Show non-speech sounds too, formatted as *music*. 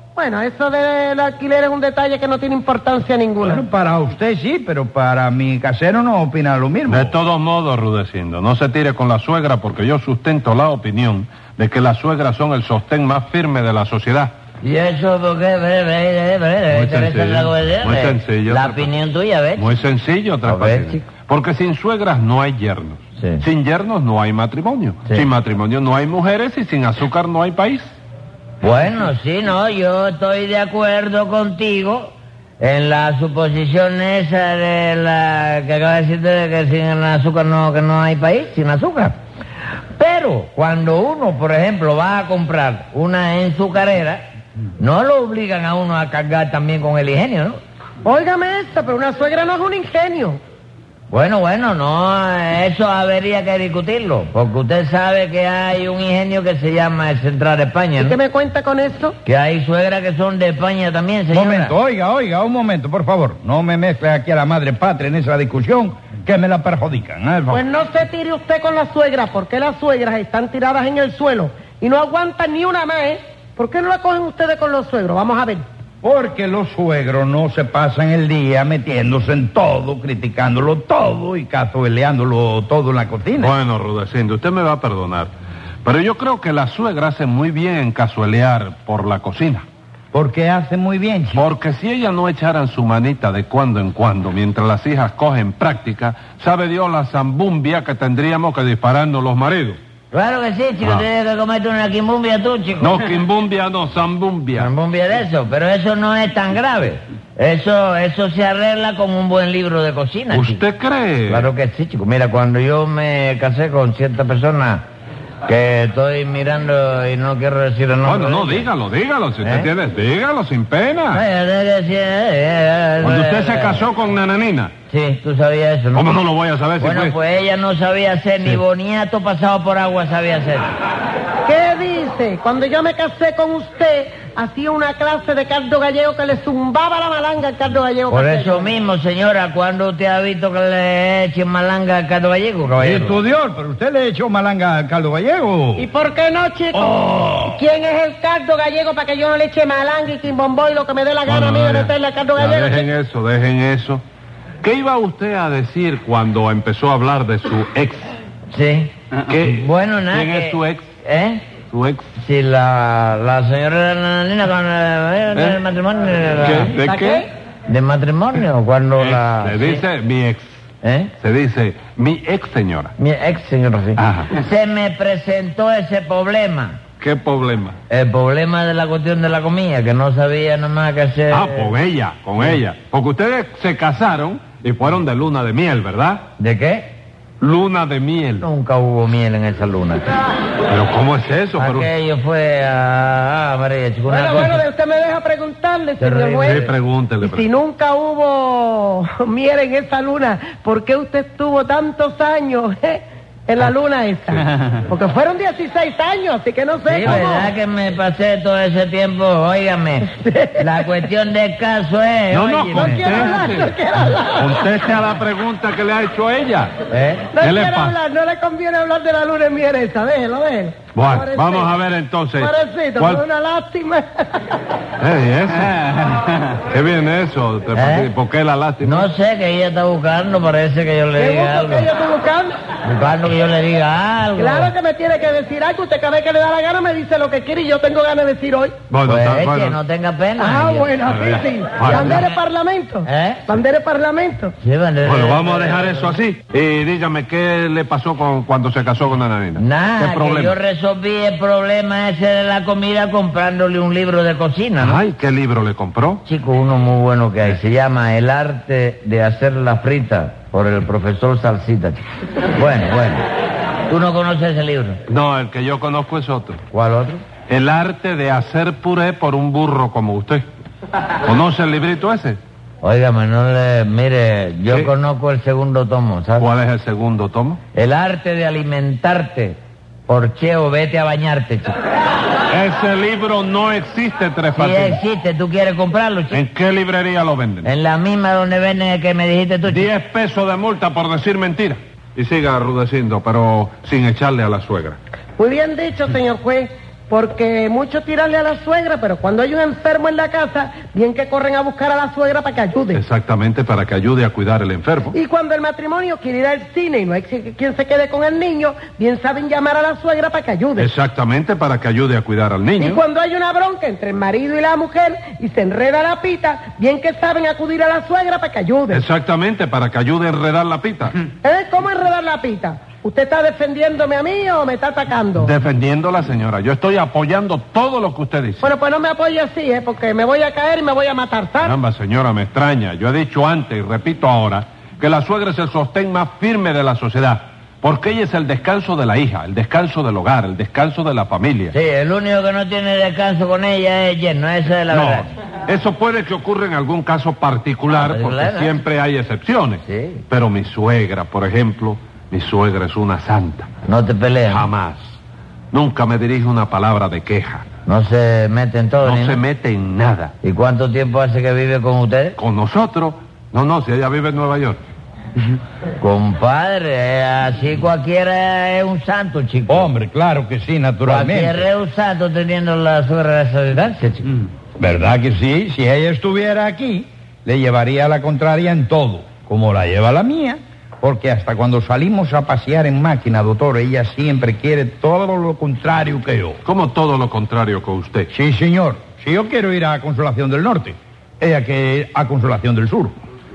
Bueno, eso del alquiler es un detalle que no tiene importancia ninguna. Bueno, para usted sí, pero para mi casero no opina lo mismo. De todos modos, Rudecindo, no se tire con la suegra porque yo sustento la opinión de que las suegras son el sostén más firme de la sociedad. ¿Y eso por qué? Muy Muy sencillo, muy sencillo. La opinión tuya, ¿ves? Muy sencillo, Tres ¿Eh? A ver, Patines. chico. Porque sin suegras no hay yernos. Sí. Sin yernos no hay matrimonio. Sí. Sin matrimonio no hay mujeres y sin azúcar no hay país. Bueno, sí, no, yo estoy de acuerdo contigo en la suposición esa de la que acaba de decirte de que sin el azúcar no, que no hay país, sin azúcar. Pero cuando uno, por ejemplo, va a comprar una enzucarera, no lo obligan a uno a cargar también con el ingenio, ¿no? Óigame esto, pero una suegra no es un ingenio. Bueno, bueno, no, eso habría que discutirlo, porque usted sabe que hay un ingenio que se llama el Central España, ¿Y ¿no? qué me cuenta con eso? Que hay suegras que son de España también, Un señora. momento, oiga, oiga, un momento, por favor. No me mezcle aquí a la madre patria en esa discusión que me la perjudican. ¿eh? Por favor. Pues no se tire usted con la suegra, porque las suegras están tiradas en el suelo y no aguantan ni una más, ¿eh? ¿Por qué no la cogen ustedes con los suegros? Vamos a ver. Porque los suegros no se pasan el día metiéndose en todo, criticándolo todo y cazueleándolo todo en la cocina. Bueno, Rudecindo, usted me va a perdonar. Pero yo creo que la suegra hace muy bien en casuelear por la cocina. Porque hace muy bien, chico. Porque si ella no echaran su manita de cuando en cuando, mientras las hijas cogen práctica, sabe Dios la zambumbia que tendríamos que dispararnos los maridos. Claro que sí, chico, Ah. tienes que comerte una quimbumbia tú, chico. *laughs* No, quimbumbia no, zambumbia. Quimbumbia de eso, pero eso no es tan grave. Eso, eso se arregla con un buen libro de cocina, chico. ¿Usted cree? Claro que sí, chico. Mira, cuando yo me casé con cierta persona que estoy mirando y no quiero decir el nombre. Bueno, no, de ella. dígalo, dígalo, si usted ¿Eh? tiene, dígalo sin pena. Ay, ay, ay, ay, ay, Cuando usted ay, se ay. casó con Nananina, Sí, tú sabías eso, ¿no? ¿cómo eh, no lo voy a saber si Bueno, fue? pues ella no sabía hacer ni Sí. boniato pasado por agua sabía hacer. ¿Qué dice? Cuando yo me casé con usted, hacía una clase de caldo gallego que le zumbaba la malanga al caldo gallego. Por que hacía eso yo. mismo, señora, cuando usted ha visto que le echen malanga al Cato Gallego, caballero? Estudió, pero usted le echó malanga al caldo gallego. ¿Y por qué no, chicos? ¿Quién es el caldo gallego para que yo no le eche malanga y quimbombo y lo que me dé la No, gana no, a mí de ya. meterle al caldo Ya, gallego? dejen eso, dejen eso. ¿Qué iba usted a decir cuando empezó a hablar de su ex? Sí. ¿Qué? Bueno, nada. Ah, ¿Quién es que- su ex? ¿Eh? Su ex. Si la, la señora Nananina con el, ¿Eh? matrimonio. la- ¿Qué? ¿De ¿La qué? De matrimonio, cuando la... Se sí. dice mi ex. ¿Eh? Se dice mi ex señora. Mi ex señor, sí. Ajá. Se me presentó ese problema. ¿Qué problema? El problema de la cuestión de la comida, que no sabía nada más que hacer. Ah, con ella, con ella. Porque ustedes se casaron y fueron de luna de miel, ¿verdad? ¿De qué? Luna de miel. Nunca hubo miel en esa luna. Pero ¿cómo es eso? Pero- Aquello fue a... Ah, María, chico, una Bueno, cosa. bueno, de usted me deja preguntarle, señor Terrible. Sí, juez. pregúntele. Y si pregúntele. nunca hubo *laughs* miel en esa luna, ¿por qué usted estuvo tantos años eh, en Ah. la luna esa? Porque fueron 16 años, así que no sé Sí, cómo. verdad que me pasé todo ese tiempo, *laughs* óigame. La cuestión del caso es... No, no, óyeme. con- quiero hablar, no quiero hablar. Conteste a la pregunta que le ha hecho ella. ¿Eh? No ¿Qué le quiero pasa? hablar, no le conviene hablar de la luna en miel esa, déjelo, déjelo. Bueno, Pobrecito. vamos a ver entonces. Pobrecito, ¿Cuál- fue una lástima. Ey, eso. *laughs* ¿Qué viene eso? ¿Te- ¿Eh? ¿Por qué la lástima? No sé que ella está buscando, parece que yo le ¿Qué diga gusto algo. que yo estoy buscando? Buscando que yo le diga algo. Claro que me tiene que decir algo, usted cada vez que le da la gana me dice lo que quiere y yo tengo ganas de decir hoy. Bueno, Pues está- es bueno. que no tenga pena. Ah, Ya. bueno, así Bueno, sí. ya. Bandera de parlamento. ¿Eh? Bandera de parlamento. Sí, bueno, Bueno, eh, vamos a eh, dejar eso así. Y dígame, ¿qué le pasó con cuando se casó con Nananina? Nada, ¿Qué que yo problema? resolví el problema ese de la comida comprándole un libro de cocina, ¿no? Ay, ¿qué libro le compró? Chico, uno muy bueno que hay, se llama El arte de hacer la frita, por el profesor Salsita, chico. Bueno, bueno. ¿Tú no conoces ese libro? No, el que yo conozco es otro. ¿Cuál otro? El arte de hacer puré por un burro como usted. ¿Conoce el librito ese? Óigame, no le... Mire, yo ¿Qué? conozco el segundo tomo, ¿sabes? ¿Cuál es el segundo tomo? El arte de alimentarte. Porcheo, vete a bañarte, chico. Ah, Ese libro no existe, Tres Si Patines. existe, tú quieres comprarlo, chico. ¿En qué librería lo venden? En la misma donde venden el que me dijiste tú, chico. Diez pesos de multa por decir mentira. Y siga arrudeciendo, pero sin echarle a la suegra. Muy bien dicho, señor juez, porque mucho tirarle a la suegra, pero cuando hay un enfermo en la casa, bien que corren a buscar a la suegra para que ayude. Exactamente, para que ayude a cuidar al enfermo. Y cuando el matrimonio quiere ir al cine y no hay que- quien se quede con el niño, bien saben llamar a la suegra para que ayude. Exactamente, para que ayude a cuidar al Y niño. cuando hay una bronca entre el marido y la mujer y se enreda la pita, bien que saben acudir a la suegra para que ayude. Exactamente, para que ayude a enredar la pita. ¿Eh? ¿Cómo enredar la pita? ¿Usted está defendiéndome a mí o me está atacando? Defendiendo a la señora. Yo estoy apoyando todo lo que usted dice. Bueno, pues no me apoye así, ¿eh? porque me voy a caer y me voy a matar, ¿sabes? Caramba, señora, me extraña. Yo he dicho antes y repito ahora que la suegra es el sostén más firme de la sociedad. Porque ella es el descanso de la hija, el descanso del hogar, el descanso de la familia. Sí, el único que no tiene descanso con ella es Jen, no, esa es la no, verdad. Eso puede que ocurra en algún caso Ah, particular, particular, porque ¿no? siempre hay excepciones. Sí. Pero mi suegra, por ejemplo, mi suegra es una santa. No te pelean. Jamás. Nunca me dirige una palabra de queja. No se meten todos. No ni se nada. mete en nada. ¿Y cuánto tiempo hace que vive con usted? Con nosotros, no, no, si ella vive en Nueva York. Compadre, eh, así cualquiera es un santo, chico. Hombre, claro que sí, cualquiera naturalmente. es un santo teniendo la suegra de solidaridad, chico. Mm. ¿Verdad que sí? Si ella estuviera aquí, le llevaría la contraria en todo, como la lleva la mía. Porque hasta cuando salimos a pasear en máquina, doctor, ella siempre quiere todo lo contrario que yo. Como todo lo contrario que usted. Sí, señor. Si yo quiero ir a Consolación del Norte, ella quiere ir a Consolación del Sur.